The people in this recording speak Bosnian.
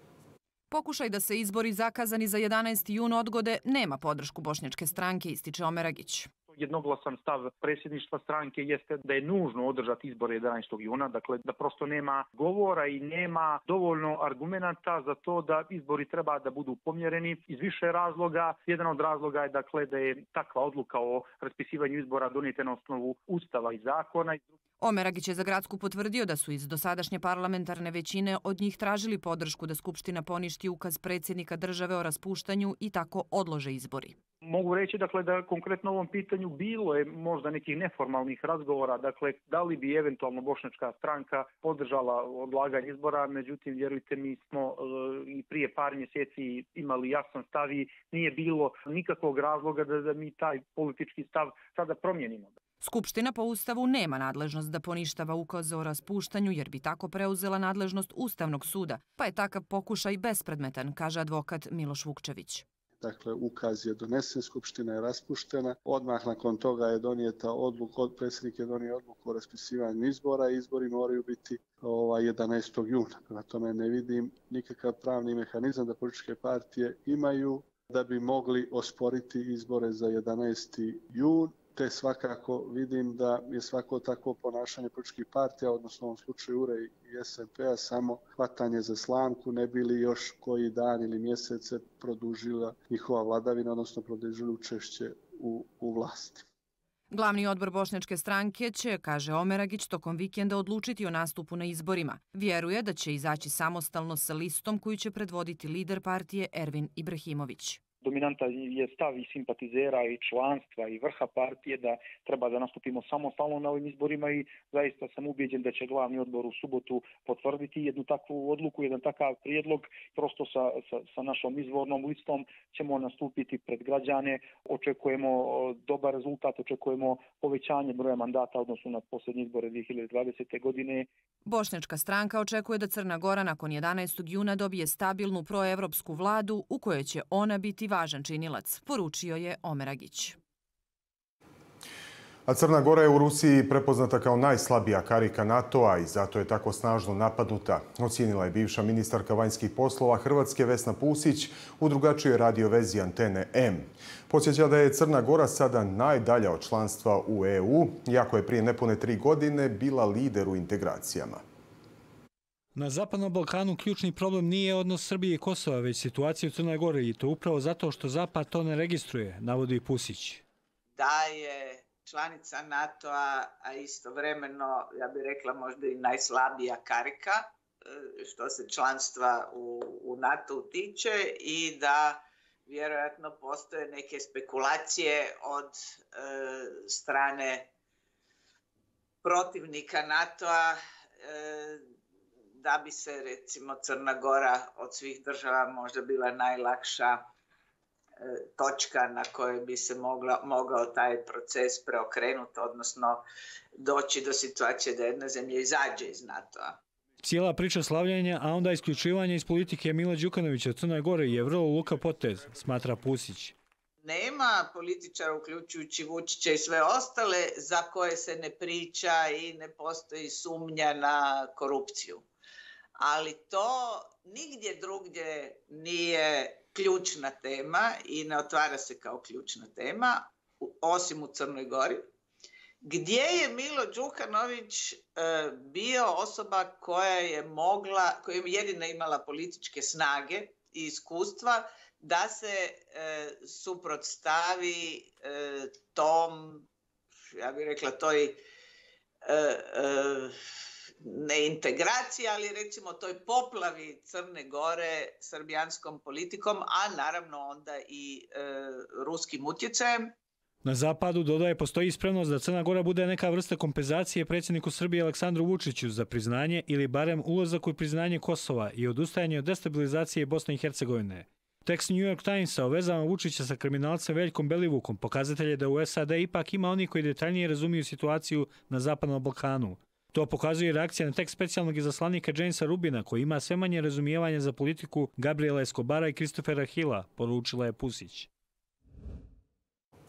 Pokušaj da se izbori zakazani za 11. jun odgode nema podršku Bošnjačke stranke, ističe Omeragić jednoglasan stav predsjedništva stranke jeste da je nužno održati izbore 11. juna, dakle da prosto nema govora i nema dovoljno argumenta za to da izbori treba da budu pomjereni iz više razloga. Jedan od razloga je dakle da je takva odluka o raspisivanju izbora donijete na osnovu ustava i zakona. Omeragić je za gradsku potvrdio da su iz dosadašnje parlamentarne većine od njih tražili podršku da Skupština poništi ukaz predsjednika države o raspuštanju i tako odlože izbori. Mogu reći dakle da konkretno u ovom pitanju bilo je možda nekih neformalnih razgovora, dakle da li bi eventualno bošnjačka stranka podržala odlaganje izbora, međutim vjerujte mi smo e, i prije par mjeseci imali jasan stav i nije bilo nikakvog razloga da, da mi taj politički stav sada promijenimo. Skupština po Ustavu nema nadležnost da poništava ukaze o raspuštanju jer bi tako preuzela nadležnost Ustavnog suda, pa je takav pokušaj bespredmetan, kaže advokat Miloš Vukčević. Dakle, ukaz je donesen, Skupština je raspuštena. Odmah nakon toga je donijeta odluka, od predsjednik je donio odluku o raspisivanju izbora. Izbori moraju biti ovaj, 11. juna. Na tome ne vidim nikakav pravni mehanizam da političke partije imaju da bi mogli osporiti izbore za 11. jun te svakako vidim da je svako takvo ponašanje političkih partija, odnosno u ovom slučaju URE i SNP-a, samo hvatanje za slamku, ne bili još koji dan ili mjesece produžila njihova vladavina, odnosno produžila učešće u, u vlasti. Glavni odbor Bošnjačke stranke će, kaže Omeragić, tokom vikenda odlučiti o nastupu na izborima. Vjeruje da će izaći samostalno sa listom koju će predvoditi lider partije Ervin Ibrahimović dominanta je stav i simpatizera i članstva i vrha partije da treba da nastupimo samostalno na ovim izborima i zaista sam ubijeđen da će glavni odbor u subotu potvrditi jednu takvu odluku, jedan takav prijedlog. Prosto sa, sa, sa našom izvornom listom ćemo nastupiti pred građane. Očekujemo dobar rezultat, očekujemo povećanje broja mandata odnosno na posljednje izbore 2020. godine. Bošnjačka stranka očekuje da Crna Gora nakon 11. juna dobije stabilnu proevropsku vladu u kojoj će ona biti važan činilac, poručio je Omeragić. A Crna Gora je u Rusiji prepoznata kao najslabija karika NATO-a i zato je tako snažno napadnuta. Ocijenila je bivša ministarka vanjskih poslova Hrvatske Vesna Pusić u drugačijoj radiovezi Antene M. Posjeća da je Crna Gora sada najdalja od članstva u EU, iako je prije nepune tri godine bila lider u integracijama. Na Zapadnom Balkanu ključni problem nije odnos Srbije i Kosova, već situacija u Crnoj Gori i to upravo zato što Zapad to ne registruje, navodi Pusić. Da je članica NATO-a, a istovremeno, ja bih rekla možda i najslabija karika, e, što se članstva u, u NATO tiče i da vjerojatno postoje neke spekulacije od e, strane protivnika NATO-a e, da bi se recimo Crna Gora od svih država možda bila najlakša e, točka na kojoj bi se mogla, mogao taj proces preokrenuti, odnosno doći do situacije da jedna zemlja izađe iz NATO-a. Cijela priča slavljanja, a onda isključivanje iz politike Mila Đukanovića Crnoj Gore je vrlo luka potez, smatra Pusić. Nema političara, uključujući Vučića i sve ostale, za koje se ne priča i ne postoji sumnja na korupciju ali to nigdje drugdje nije ključna tema i ne otvara se kao ključna tema, osim u Crnoj Gori, gdje je Milo Đukanović e, bio osoba koja je mogla, koja je jedina imala političke snage i iskustva da se e, suprotstavi e, tom, ja bih rekla, toj e, e, ne integracija, ali recimo toj poplavi Crne Gore srbijanskom politikom, a naravno onda i e, ruskim utjecajem. Na zapadu dodaje postoji ispravnost da Crna Gora bude neka vrsta kompenzacije predsjedniku Srbije Aleksandru Vučiću za priznanje ili barem ulazak u priznanje Kosova i odustajanje od destabilizacije Bosne i Hercegovine. Tekst New York Timesa o vezama Vučića sa kriminalcem Veljkom Belivukom pokazatelje da u SAD ipak ima oni koji detaljnije razumiju situaciju na Zapadnom Balkanu. To pokazuje reakcija na tekst specijalnog izaslanika Jamesa Rubina koji ima sve manje razumijevanja za politiku Gabriela Escobara i Kristofera Hilla, poručila je Pusić.